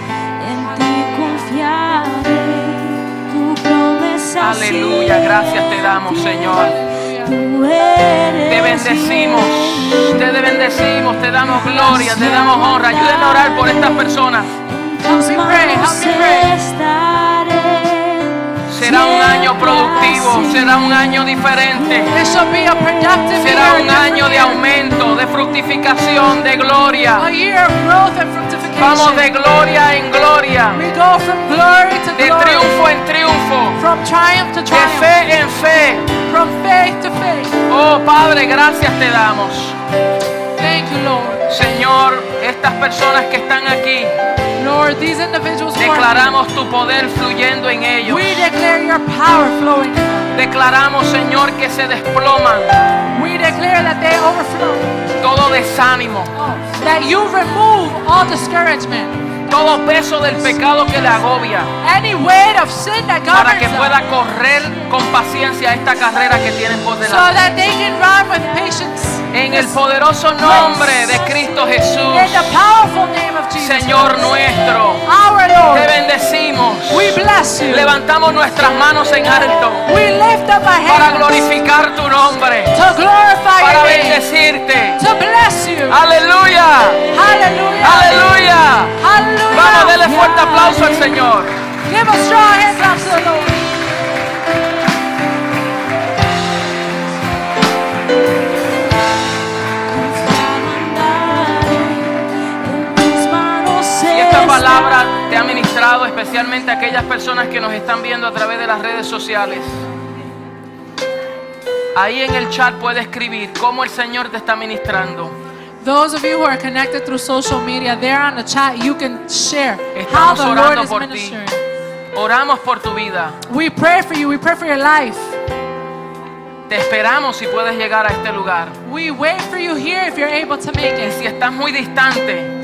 en ti confiaré, tu promesa Aleluya, gracias te damos, Señor. Te Te bendecimos, te bendecimos, te damos gloria, te damos honra. Ayúdenme a orar por estas personas. Help me pray, help me pray. Será un año productivo, será un año diferente. This shall be a productive Será year, un año de aumento, de fructificación, de gloria. a year of growth and fructification. Vamos de gloria en gloria. we go from glory to de glory, triunfo en triunfo, from triumph to de triumph, fe en fe. from faith to faith. Oh Padre, gracias te damos. Thank you, Lord. Señor, estas personas que están aquí, Lord, these individuals who are here, declaramos tu poder fluyendo en ellos. we declare your power flowing. in them. Declaramos, Señor, que se desploman We declare that they overflow, todo desánimo, that you remove all discouragement, todo peso del pecado que le agobia, any weight of sin that para que governs them, pueda correr con paciencia esta carrera que tienes por so delante. that they can run with patience. En el poderoso nombre de Cristo In the Jesús, powerful name of Jesus, Señor nuestro, our te Lord, bendecimos. we bless you. Levantamos nuestras manos en alto We lift up our para hands glorificar tu nombre, to glorify para your name, bendecirte. to bless you. Aleluya, Hallelujah. aleluya. Hallelujah. Vamos, dele fuerte aplauso al Señor. Give a strong hand clap to the Lord. Y esta palabra te ha ministrado especialmente a aquellas personas que nos están viendo a través de las redes sociales. Ahí en el chat puede escribir cómo el Señor te está ministrando. Those of you who are connected through social media, there on the chat, you can share how Estamos the Lord orando is por ti. ministering. Oramos por tu vida. We pray for you. We pray for your life. Te esperamos si puedes llegar a este lugar. We wait for you here if you're able to make Y it. si estás muy distante,